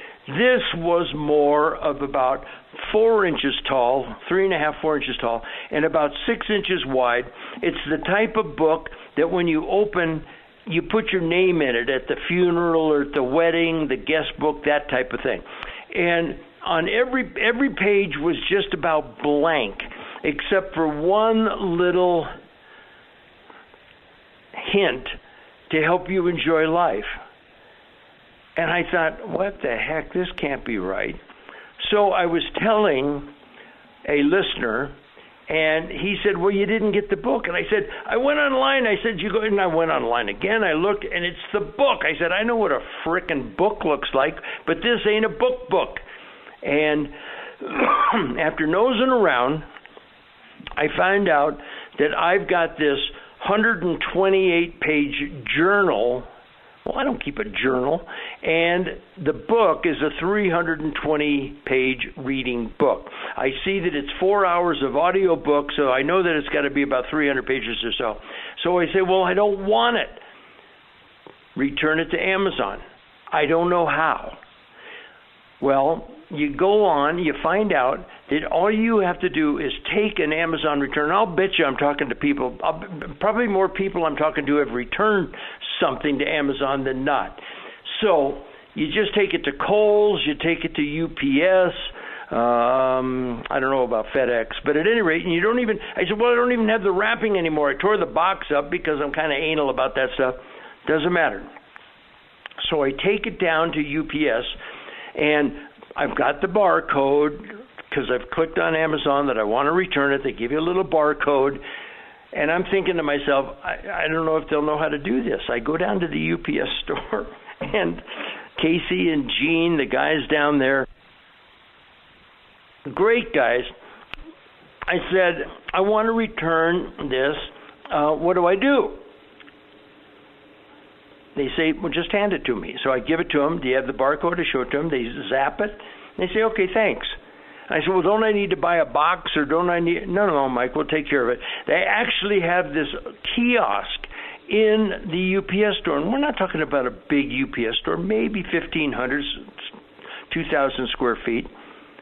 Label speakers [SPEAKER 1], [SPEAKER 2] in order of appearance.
[SPEAKER 1] This was more of about four inches tall, three and a half, four inches tall, and about six inches wide. It's the type of book that when you open, you put your name in it at the funeral or at the wedding, the guest book, that type of thing. And on every every page was just about blank, except for one little hint to help you enjoy life. And I thought, what the heck? This can't be right. So I was telling a listener, and he said, Well, you didn't get the book. And I said, I went online. I said, You go, and I went online again. I looked, and it's the book. I said, I know what a frickin' book looks like, but this ain't a book book. And after nosing around, I find out that I've got this 128 page journal well, I don't keep a journal. And the book is a 320 page reading book. I see that it's four hours of audio book, so I know that it's got to be about 300 pages or so. So I say, well, I don't want it. Return it to Amazon. I don't know how. Well, you go on, you find out that all you have to do is take an Amazon return. I'll bet you I'm talking to people, I'll, probably more people I'm talking to have returned something to Amazon than not. So you just take it to Kohl's, you take it to UPS. Um, I don't know about FedEx, but at any rate, and you don't even. I said, well, I don't even have the wrapping anymore. I tore the box up because I'm kind of anal about that stuff. Doesn't matter. So I take it down to UPS, and I've got the barcode because I've clicked on Amazon that I want to return it. They give you a little barcode. And I'm thinking to myself, I, I don't know if they'll know how to do this. I go down to the UPS store, and Casey and Gene, the guys down there, great guys. I said, I want to return this. Uh, what do I do? They say, well, just hand it to me. So I give it to them. Do you have the barcode? I show it to them. They zap it. They say, okay, thanks. I said, well, don't I need to buy a box or don't I need? No, no, no, Mike, we'll take care of it. They actually have this kiosk in the UPS store, and we're not talking about a big UPS store, maybe 1,500, 2,000 square feet.